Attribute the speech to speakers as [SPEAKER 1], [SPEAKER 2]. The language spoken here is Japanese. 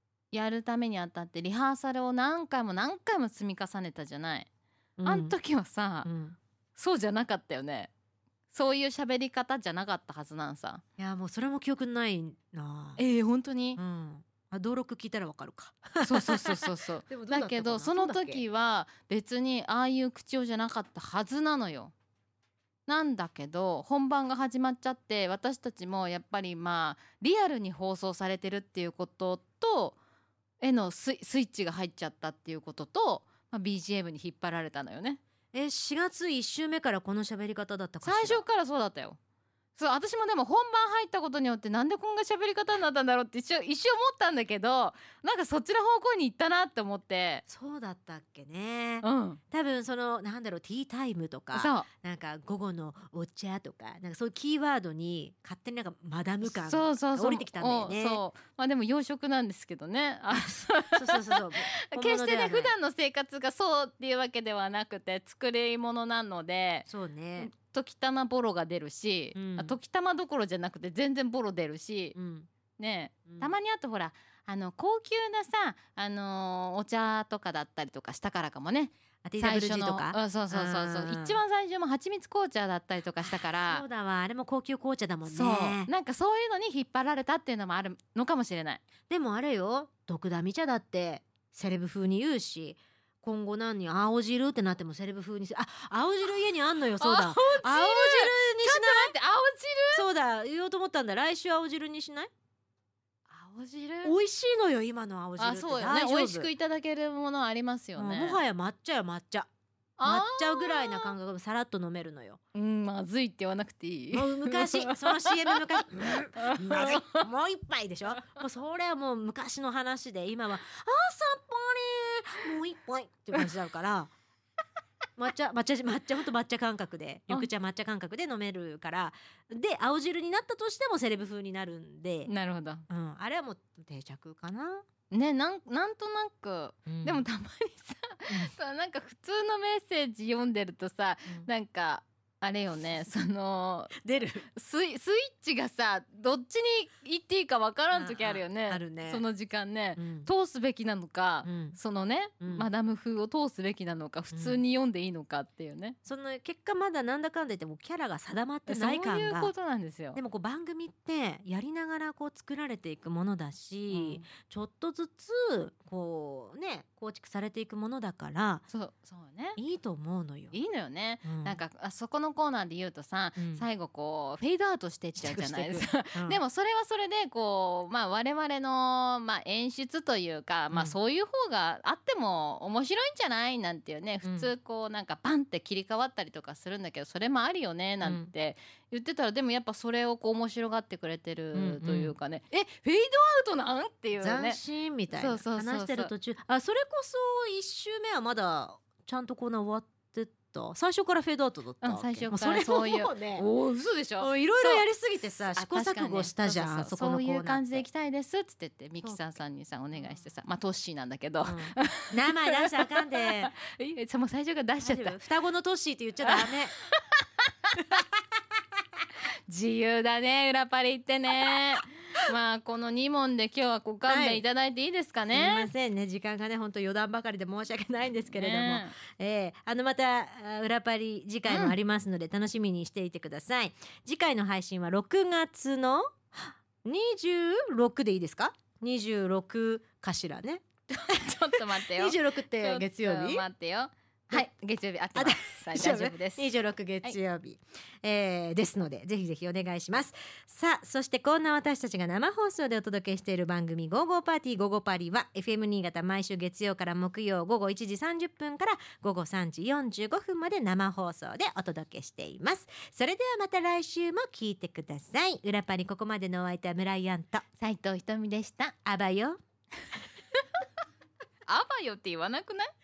[SPEAKER 1] やるためにあたってリハーサルを何回も何回も積み重ねたじゃない、
[SPEAKER 2] うん
[SPEAKER 1] あん時はさ、
[SPEAKER 2] うん
[SPEAKER 1] そうじゃなかったよねそういう喋り方じゃなかったはずなんさ
[SPEAKER 2] いやもうそれも記憶ないな
[SPEAKER 1] えー、本当に
[SPEAKER 2] う、んあ登録聞いたらわかるか
[SPEAKER 1] そうそうそうそうそう
[SPEAKER 2] でもどうだったかな
[SPEAKER 1] だけどその時は別にああいう口調じゃなかったはずなのよなんだけど本番が始まっちゃって私たちもやっぱりまあリアルに放送されてるっていうこととへのスイスイッチが入っちゃったっていうことと、まあ、BGM に引っ張られたのよね
[SPEAKER 2] え4月1週目からこの喋り方だったかしら
[SPEAKER 1] 最初からそうだったよそう私もでも本番入ったことによってなんでこんな喋り方になったんだろうって一瞬一瞬思ったんだけどなんかそっちの方向に行ったなって思って
[SPEAKER 2] そうだったっけね
[SPEAKER 1] うん
[SPEAKER 2] 多分そのなんだろうティータイムとか
[SPEAKER 1] そう
[SPEAKER 2] なんか午後のお茶とかなんかそういうキーワードに勝手になんかマダム感そ
[SPEAKER 1] そううそうそう
[SPEAKER 2] 降りてきたんだよね
[SPEAKER 1] おそうまあでも洋食なんですけどね あ
[SPEAKER 2] そう そうそう
[SPEAKER 1] 決してね
[SPEAKER 2] 本物ではない
[SPEAKER 1] 普段の生活がそうっていうわけではなくて作り物なので
[SPEAKER 2] そうね
[SPEAKER 1] 時たまボロが出るし、
[SPEAKER 2] うん
[SPEAKER 1] あ時たまどころじゃなくて全然ボロ出るし、
[SPEAKER 2] うん
[SPEAKER 1] ね
[SPEAKER 2] うん
[SPEAKER 1] たまにあとほらあの高級なさ、あのーお茶とかだったりとかしたからかもね
[SPEAKER 2] アティダブルジ
[SPEAKER 1] の
[SPEAKER 2] とか
[SPEAKER 1] うん、そうそうそうそう
[SPEAKER 2] うん
[SPEAKER 1] 一番最初も蜂蜜紅茶だったりとかしたから
[SPEAKER 2] そうだわあれも高級紅茶だもんね
[SPEAKER 1] そうなんかそういうのに引っ張られたっていうのもあるのかもしれない。
[SPEAKER 2] でもあれよ毒ダミ茶だってセレブ風に言うし今後何に青汁ってなってもセレブ風にすあ青汁家にあんのよそう だ青汁にしない
[SPEAKER 1] だって青汁
[SPEAKER 2] そうだ言おうと思ったんだ来週青汁にしない
[SPEAKER 1] 青汁
[SPEAKER 2] 美味しいのよ今の青汁っ
[SPEAKER 1] あ
[SPEAKER 2] て
[SPEAKER 1] そうよね
[SPEAKER 2] 大丈夫
[SPEAKER 1] 美味しくいただけるものありますよね
[SPEAKER 2] うんもはや抹茶よ抹茶抹
[SPEAKER 1] あ
[SPEAKER 2] 茶ぐらいな感覚でさらっと飲めるのよ
[SPEAKER 1] ーうんまずいって言わなくていい
[SPEAKER 2] もう昔 その CM 昔うんまずいもう一杯でしょもうそれはもう昔の話で今はあーさっぱりもう一杯っていう感じだから 抹茶抹茶抹茶ほんと抹茶感覚で緑茶抹茶感覚で飲めるからで青汁になったとしてもセレブ風になるんで、
[SPEAKER 1] なるほど
[SPEAKER 2] うん、あれはもう定着かな、
[SPEAKER 1] ねなんなんとなくでもたまにさ、なんか普通のメッセージ読んでるとさ
[SPEAKER 2] うん
[SPEAKER 1] なんかあれよねその
[SPEAKER 2] 出る
[SPEAKER 1] スイスイッチがさどっちに行っていいかわからん時あるよね
[SPEAKER 2] ああるね
[SPEAKER 1] その時間ね、
[SPEAKER 2] うん
[SPEAKER 1] 通すべきなのか、
[SPEAKER 2] うん
[SPEAKER 1] そのね、
[SPEAKER 2] うん
[SPEAKER 1] マダム風を通すべきなのか普通に読んでいいのかっていうね、
[SPEAKER 2] その結果まだなんだかんだ言ってもうキャラが定まってない
[SPEAKER 1] そうい
[SPEAKER 2] 感
[SPEAKER 1] う
[SPEAKER 2] が
[SPEAKER 1] ことなんですよ
[SPEAKER 2] で。もこう番組ってやりながらこう作られていくものだし、ちょっとずつこうね構築されていくものだから
[SPEAKER 1] そうそうね
[SPEAKER 2] いいと思うのよ。
[SPEAKER 1] いいのよね、
[SPEAKER 2] うん
[SPEAKER 1] なんかあそこのコーナーで言うとさ、
[SPEAKER 2] うん
[SPEAKER 1] 最後こうフェードアウトしてっちゃうじゃないですか。
[SPEAKER 2] うん
[SPEAKER 1] でもそれはそれでこう、まあ、我々の、まあ、演出というか、まあ、
[SPEAKER 2] うん
[SPEAKER 1] そういう方があっても面白いんじゃないなんていうね
[SPEAKER 2] うん
[SPEAKER 1] 普通こうなんかパンって切り替わったりとかするんだけどそれもあるよねなんて言ってたらでもやっぱそれをこう面白がってくれてるというかね、えフェードアウトなんっていう
[SPEAKER 2] 斬
[SPEAKER 1] ね
[SPEAKER 2] 新みたいな
[SPEAKER 1] そうそうそうそう
[SPEAKER 2] 話してる途中あそれこそ1周目はまだちゃんとコーナー終わってた最初からフェードアウトだったわけ
[SPEAKER 1] うん最初からそういう
[SPEAKER 2] もうそれももうね
[SPEAKER 1] おー嘘でしょ
[SPEAKER 2] うんいろいろやりすぎてさ
[SPEAKER 1] あ
[SPEAKER 2] 試行錯誤したじゃん
[SPEAKER 1] 確
[SPEAKER 2] そ
[SPEAKER 1] か
[SPEAKER 2] こ
[SPEAKER 1] に
[SPEAKER 2] の
[SPEAKER 1] ね
[SPEAKER 2] コ
[SPEAKER 1] そうそうそ
[SPEAKER 2] ーナー
[SPEAKER 1] ういう感じで
[SPEAKER 2] っ
[SPEAKER 1] 行
[SPEAKER 2] て
[SPEAKER 1] きたいですっつってってミキサーさんにさお願いしてさまあトッシーなんだけど、
[SPEAKER 2] うん生出しちゃあかんで
[SPEAKER 1] えもう最初から出しちゃっ
[SPEAKER 2] 大丈
[SPEAKER 1] た
[SPEAKER 2] 夫双子のトッシーって言っちゃダメ
[SPEAKER 1] 自由だね裏パリってねまあこの2問で今日はご勘
[SPEAKER 2] は
[SPEAKER 1] 弁
[SPEAKER 2] い
[SPEAKER 1] いただいていいですか
[SPEAKER 2] すみ
[SPEAKER 1] ね
[SPEAKER 2] ま、せんね時間がね本当余談ばかりで申し訳ないんですけれども、
[SPEAKER 1] ね
[SPEAKER 2] えーあのまたあ裏パリ次回もありますので楽しみにしていてください、次回の配信は6月の26でいいですか26かしらね
[SPEAKER 1] ちょっと待って よ
[SPEAKER 2] 26って月曜
[SPEAKER 1] ちょっ
[SPEAKER 2] 日
[SPEAKER 1] と待ってよはい月曜日あってますはい
[SPEAKER 2] 大丈
[SPEAKER 1] 大
[SPEAKER 2] 夫
[SPEAKER 1] 丈夫です
[SPEAKER 2] 26月曜日、えーですのでぜひぜひお願いしますさあそしてこんな私たちが生放送でお届けしている番組「ゴーゴーパーティーゴーゴーパリ」は FM 新潟毎週月曜から木曜午後1時30分から午後3時45分まで生放送でお届けしていますそれではまた来週も聞いてください裏パリここまでのお相手は村井アンと
[SPEAKER 1] 斉藤ひとみでした
[SPEAKER 2] あばよ
[SPEAKER 1] あばよって言わなくない